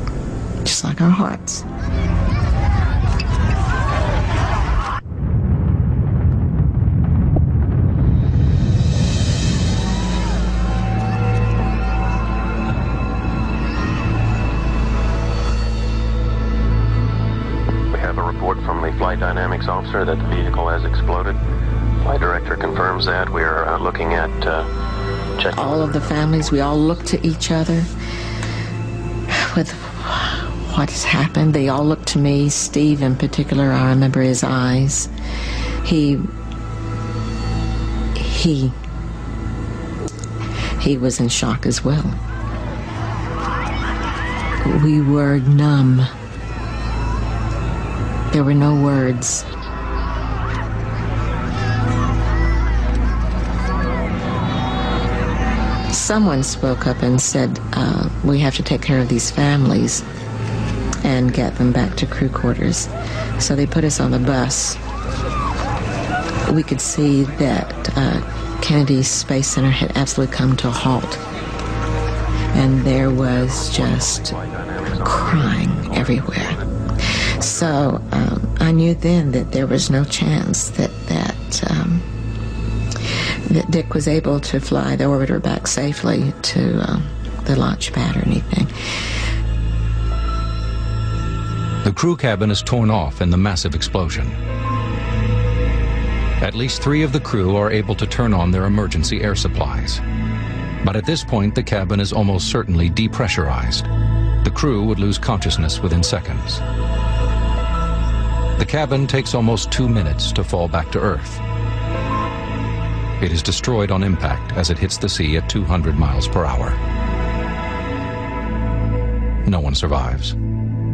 Just like our hearts. Officer that the vehicle has exploded. Flight director confirms that. We are uh, looking at uh, checking. all of the families, we all look to each other with what has happened. They all look to me, Steve in particular, I remember his eyes. He, he, he was in shock as well. We were numb. There were no words. someone spoke up and said, uh, We have to take care of these families and get them back to crew quarters. So they put us on the bus. We could see that uh, Kennedy Space Center had absolutely come to a halt. And there was just crying everywhere. So um, I knew then that there was no chance that that. Um, that Dick was able to fly the orbiter back safely to uh, the launch pad or anything. The crew cabin is torn off in the massive explosion. At least three of the crew are able to turn on their emergency air supplies. But at this point, the cabin is almost certainly depressurized. The crew would lose consciousness within seconds. The cabin takes almost two minutes to fall back to Earth. It is destroyed on impact as it hits the sea at 200 miles per hour. No one survives.